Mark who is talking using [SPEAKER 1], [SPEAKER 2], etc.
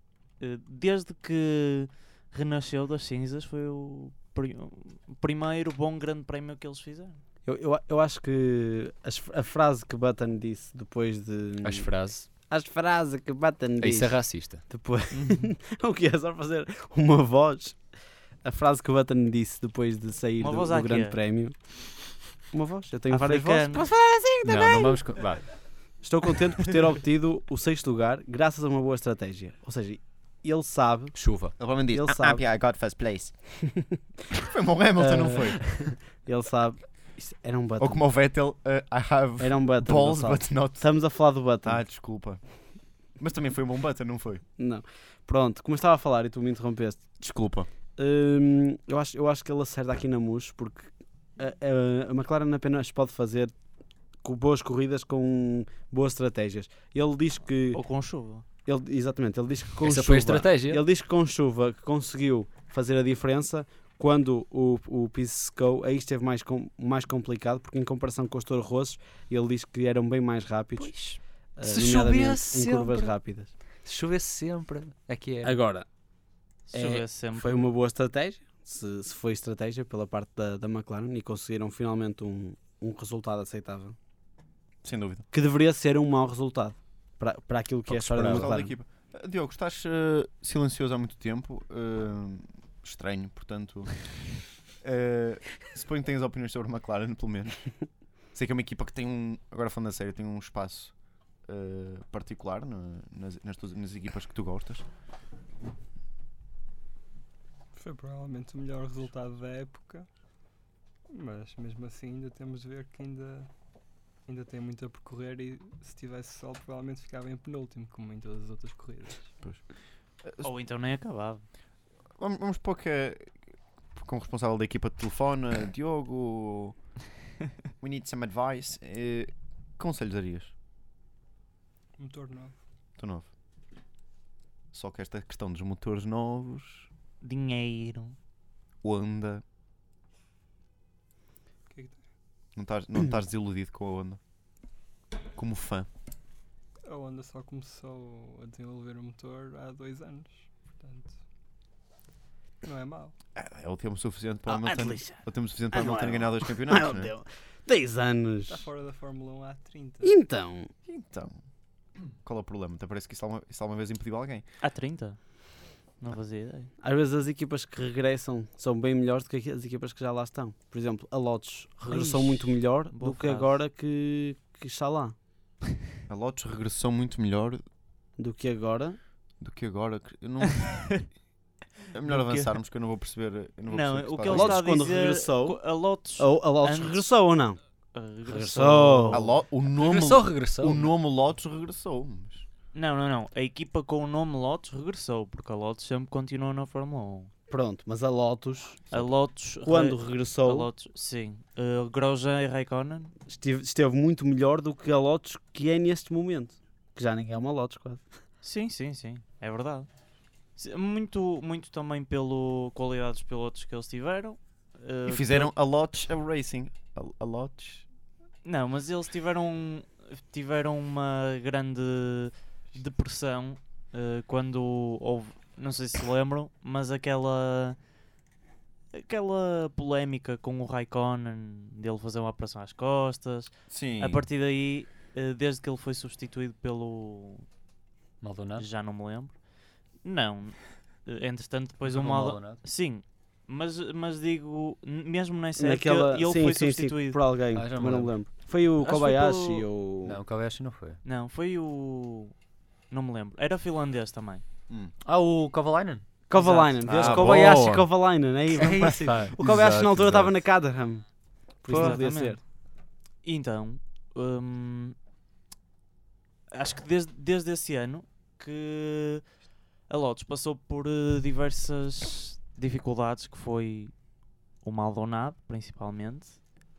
[SPEAKER 1] eh, desde que renasceu das cinzas, foi o pri- o primeiro bom grande prémio que eles fizeram.
[SPEAKER 2] Eu, eu, eu acho que as fr- a frase que Button disse depois de.
[SPEAKER 3] As frases. é
[SPEAKER 2] As frases que Button disse.
[SPEAKER 3] Isso é racista.
[SPEAKER 2] Depois. o que é? Só fazer uma voz. a frase que o Button disse depois de sair
[SPEAKER 1] Uma
[SPEAKER 2] do,
[SPEAKER 1] voz
[SPEAKER 2] do
[SPEAKER 1] aqui,
[SPEAKER 2] Grande
[SPEAKER 1] é.
[SPEAKER 2] Prémio. Uma voz, eu tenho um várias vozes.
[SPEAKER 1] Africano.
[SPEAKER 3] Não, não vamos. con- Vá.
[SPEAKER 2] Estou contente por ter obtido o sexto lugar graças a uma boa estratégia. Ou seja, ele sabe
[SPEAKER 3] Chuva.
[SPEAKER 4] Ele provavelmente
[SPEAKER 2] Ele
[SPEAKER 4] diz, ah,
[SPEAKER 2] sabe.
[SPEAKER 4] yeah, I got first place. foi como o Hamilton, não
[SPEAKER 2] Ah,
[SPEAKER 4] foi?
[SPEAKER 3] tá
[SPEAKER 2] Ele sabe. Isto era um button.
[SPEAKER 4] Ou como o Vettel, eh, I have
[SPEAKER 2] Era um button.
[SPEAKER 4] balls
[SPEAKER 2] Gonçalo.
[SPEAKER 4] but not...
[SPEAKER 2] Estamos a falar do button.
[SPEAKER 4] Ah, desculpa. Mas também foi um bom button, não foi?
[SPEAKER 2] Não. Pronto, como eu estava a falar e tu me interrompeste.
[SPEAKER 4] Desculpa.
[SPEAKER 2] hum, eu, acho, eu acho que ele acerta aqui na Mush porque a, a- a McLaren apenas pode fazer com boas corridas com boas estratégias. Ele diz que.
[SPEAKER 1] Ou com chuva.
[SPEAKER 2] Ele, exatamente, ele diz que com
[SPEAKER 3] Oh. Essa
[SPEAKER 2] chuva.
[SPEAKER 3] foi a estratégia.
[SPEAKER 2] Ele diz que com chuva que conseguiu fazer a diferença quando o, o piso secou, aí esteve mais, com, mais complicado, porque em comparação com os touros rossos, ele diz que eram bem mais rápidos,
[SPEAKER 3] Pois,
[SPEAKER 2] eh,
[SPEAKER 3] Se
[SPEAKER 2] nomeadamente
[SPEAKER 3] chovesse
[SPEAKER 2] em curvas
[SPEAKER 3] sempre.
[SPEAKER 2] rápidas.
[SPEAKER 3] se chovesse sempre, é que era.
[SPEAKER 2] Agora,
[SPEAKER 1] Se
[SPEAKER 2] É,
[SPEAKER 1] chovesse sempre.
[SPEAKER 2] foi uma boa estratégia, se, se foi estratégia pela parte da, da McLaren, e conseguiram finalmente um, um resultado aceitável,
[SPEAKER 4] Sem dúvida.
[SPEAKER 2] que deveria ser um mau resultado para, para aquilo que é a história da
[SPEAKER 4] Pessoal da
[SPEAKER 2] McLaren.
[SPEAKER 4] equipa. Ah, Diogo, estás eh, silencioso há muito tempo. eh, estranho, portanto... eh, suponho que tens opiniões sobre a McLaren, pelo menos. Sei que é uma equipa que tem um... Agora falando a sério, tem um espaço eh, particular na- nas, nas tuas- nas equipas que tu gostas.
[SPEAKER 5] Foi provavelmente o melhor resultado da época, mas mesmo assim ainda temos de ver que ainda, ainda tem muito a percorrer e se tivesse sol provavelmente ficava em penúltimo, como em todas as outras corridas.
[SPEAKER 1] Ou então nem acabava.
[SPEAKER 4] Eh, Vamos, vamos pôr que é- como responsável da equipa de telefone, eh, Diogo, we need some advice. Eh, conselhos darias?
[SPEAKER 5] Motor novo.
[SPEAKER 4] Estou novo. Só que esta questão dos motores novos,
[SPEAKER 1] Dinheiro.
[SPEAKER 4] tipo, Honda,
[SPEAKER 5] O que é que tem?
[SPEAKER 4] não estás, não estás desiludido com a Honda? Como fã.
[SPEAKER 5] A Honda só começou a desenvolver o motor há dois anos, portanto não é mau.
[SPEAKER 4] Ah, É o tempo suficiente para
[SPEAKER 2] Ah,
[SPEAKER 4] Hamilton,
[SPEAKER 2] Atlas,
[SPEAKER 4] é o tempo suficiente para
[SPEAKER 2] Ah, não é
[SPEAKER 4] Hamilton
[SPEAKER 2] bom.
[SPEAKER 4] ganhar dois campeonatos,
[SPEAKER 2] Meu
[SPEAKER 4] não é? Tá
[SPEAKER 2] Deus, 10 anos!
[SPEAKER 5] Está fora da Fórmula 1 há 30.
[SPEAKER 2] Então,
[SPEAKER 4] Então, qual é o problema? Até parece que isso alguma, isso alguma vez impediu alguém.
[SPEAKER 1] Há 30? Não fazia ideia.
[SPEAKER 2] Às vezes as equipas que regressam são bem melhores do que as equipas que já lá estão. Por exemplo, a Lotus regressou
[SPEAKER 1] Ixi,
[SPEAKER 2] muito melhor
[SPEAKER 1] boa
[SPEAKER 2] do que
[SPEAKER 1] frase.
[SPEAKER 2] agora que, que está lá.
[SPEAKER 4] A Lotus regressou muito melhor
[SPEAKER 2] Do que agora.
[SPEAKER 4] do que agora. que- Eu não... é melhor
[SPEAKER 1] Do que-
[SPEAKER 4] avançarmos que eu não vou perceber. Eu não, vou
[SPEAKER 1] Não,
[SPEAKER 4] perceber é se
[SPEAKER 1] o que
[SPEAKER 4] está
[SPEAKER 1] ele
[SPEAKER 2] Lotus
[SPEAKER 1] está a
[SPEAKER 2] quando
[SPEAKER 1] dizer...
[SPEAKER 2] regressou-
[SPEAKER 1] co- A Lotus... eh,
[SPEAKER 2] Ou a Lotus
[SPEAKER 1] Antes-
[SPEAKER 2] regressou ou não?
[SPEAKER 4] a
[SPEAKER 2] Regressou. Ah,
[SPEAKER 4] dizer. A Lo- O nome,
[SPEAKER 3] Regressou, regressou.
[SPEAKER 4] o nome Lotus regressou. mas-
[SPEAKER 1] Não, não, não. A equipa com o nome Lotus regressou, porque a Lotus sempre continuou na Fórmula 1.
[SPEAKER 2] Pronto, mas a Lotus,
[SPEAKER 1] A Lotus... re-
[SPEAKER 2] quando
[SPEAKER 1] A
[SPEAKER 2] regressou,
[SPEAKER 1] Lotus, sim. Uh, Grosjean e Raikkonen.
[SPEAKER 2] esteve, esteve muito melhor do que a Lotus que é neste momento. Que já ninguém é uma Lotus quase.
[SPEAKER 1] Sim, sim, sim. É verdade. Se- Muito, muito também pela qualidade dos pilotos que eles tiveram. uh,
[SPEAKER 4] E fizeram a Lotus a Racing. A, a Lotus.
[SPEAKER 1] que- Não, mas eles tiveram, um, tiveram uma grande depressão uh, quando houve, não sei se se lembram, mas aquela aquela polémica com o Raikkonen dele fazer uma operação às costas.
[SPEAKER 4] Sim.
[SPEAKER 1] A partir daí, uh, desde que ele foi substituído pelo
[SPEAKER 3] Maldonado.
[SPEAKER 1] Já não me lembro. Não. Eh, Entretanto, depois o
[SPEAKER 3] Bruno
[SPEAKER 1] Maldo.
[SPEAKER 3] Maldonado.
[SPEAKER 1] Sim. Mas, mas digo, n- mesmo nessa
[SPEAKER 2] Naquela,
[SPEAKER 1] época, é ele
[SPEAKER 2] sim,
[SPEAKER 1] foi
[SPEAKER 2] sim, sim,
[SPEAKER 1] substituído.
[SPEAKER 2] por alguém,
[SPEAKER 3] Ah, já me
[SPEAKER 2] mas não me lembro. Foi o
[SPEAKER 1] Acho que foi
[SPEAKER 2] Kobayashi
[SPEAKER 1] pelo-
[SPEAKER 2] ou.
[SPEAKER 3] Não, o Kobayashi não foi.
[SPEAKER 1] Não, foi o. Não me lembro. Era finlandês também.
[SPEAKER 4] Hum.
[SPEAKER 3] Ah, o Kovalainen? É
[SPEAKER 2] Kovalainen,
[SPEAKER 4] Exato.
[SPEAKER 2] vês?
[SPEAKER 4] Ah,
[SPEAKER 2] Kobayashi,
[SPEAKER 3] boa.
[SPEAKER 2] Kovalainen,
[SPEAKER 1] É
[SPEAKER 2] aí vamos para cima. O Kobayashi na altura estava na Caterham. Por isso não podia ser.
[SPEAKER 1] Exatamente. Então, hum, acho que desde, desde esse ano que a Lotus passou por eh, diversas dificuldades, que foi o Maldonado, principalmente,